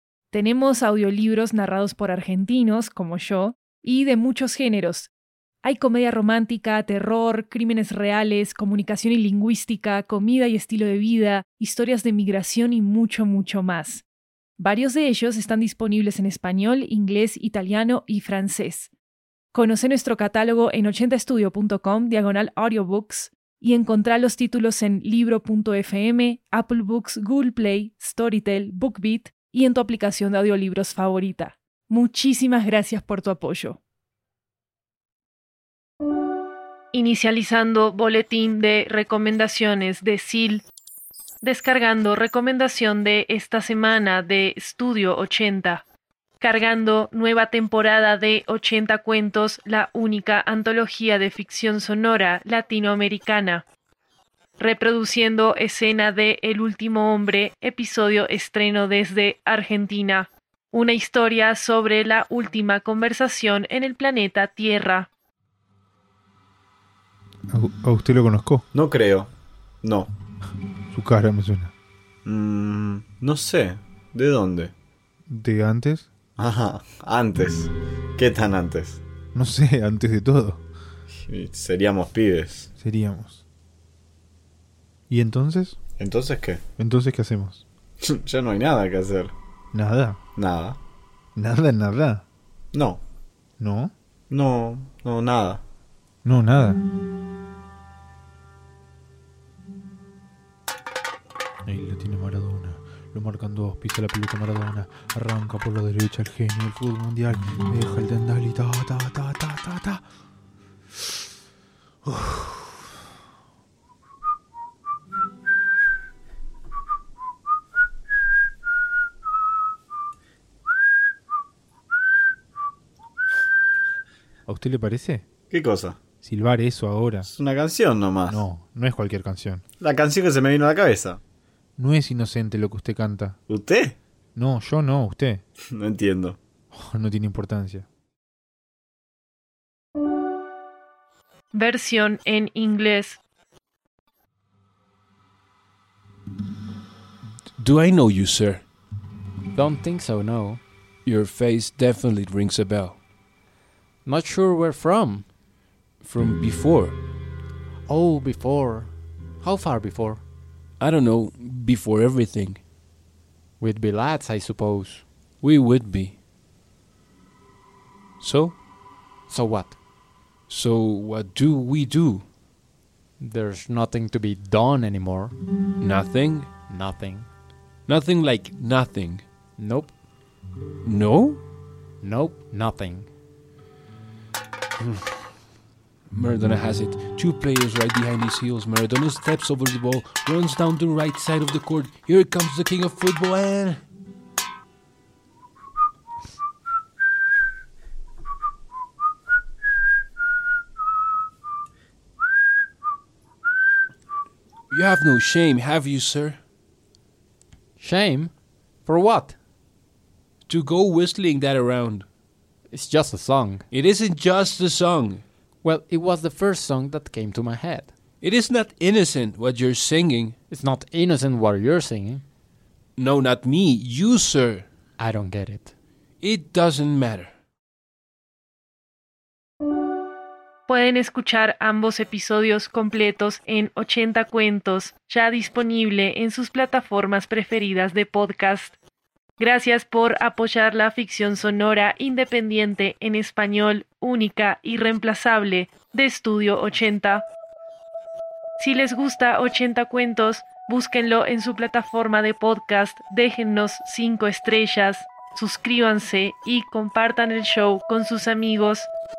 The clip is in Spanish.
Tenemos audiolibros narrados por argentinos, como yo, y de muchos géneros, hay comedia romántica, terror, crímenes reales, comunicación y lingüística, comida y estilo de vida, historias de migración y mucho, mucho más. Varios de ellos están disponibles en español, inglés, italiano y francés. Conoce nuestro catálogo en 80estudio.com diagonal audiobooks y encontrá los títulos en libro.fm, Apple Books, Google Play, Storytel, BookBeat y en tu aplicación de audiolibros favorita. Muchísimas gracias por tu apoyo. Inicializando boletín de recomendaciones de SIL. Descargando recomendación de esta semana de Estudio 80. Cargando nueva temporada de 80 cuentos, la única antología de ficción sonora latinoamericana. Reproduciendo escena de El último hombre, episodio estreno desde Argentina. Una historia sobre la última conversación en el planeta Tierra. ¿A- ¿A usted lo conozco? No creo. No. Su cara me suena. Mm, no sé. ¿De dónde? ¿De antes? Ajá, antes. ¿Qué tan antes? No sé, antes de todo. Y Seríamos pibes. Seríamos. ¿Y entonces? ¿Entonces qué? ¿Entonces qué hacemos? ya no hay nada que hacer. Nada. Nada. Nada, nada. No. ¿No? No, no, nada. No, nada. Ahí la tiene Maradona. Lo marcan dos, pisa la pelota Maradona. Arranca por la derecha el genio del fútbol mundial. Deja el tendal y ta, ta, ta, ta, ta, ta. ¿A usted le parece? ¿Qué cosa? Silbar eso ahora. Es una canción nomás. No, no es cualquier canción. La canción que se me vino a la cabeza. No es inocente lo que usted canta. ¿Usted? No, yo no, usted. No entiendo. Oh, no tiene importancia. Versión en inglés. Do I know you, sir? Don't think so, no. Your face definitely rings a bell. Not sure where from. From before. Oh, before. How far before? I don't know, before everything. We'd be lads, I suppose. We would be. So? So what? So what do we do? There's nothing to be done anymore. Nothing? Nothing. Nothing like nothing. Nope. No? Nope. Nothing. Maradona has it. Two players right behind his heels. Maradona steps over the ball, runs down the right side of the court. Here comes the king of football and. You have no shame, have you, sir? Shame? For what? To go whistling that around. It's just a song. It isn't just a song. Well, it was the first song that came to my head. It is not innocent what you're singing. It's not innocent what you're singing. No, not me, you, sir. I don't get it. It doesn't matter. Pueden escuchar ambos episodios completos en 80 cuentos, ya disponible en sus plataformas preferidas de podcast. Gracias por apoyar la ficción sonora independiente en español, única y reemplazable de Estudio 80. Si les gusta 80 cuentos, búsquenlo en su plataforma de podcast, déjennos 5 estrellas, suscríbanse y compartan el show con sus amigos.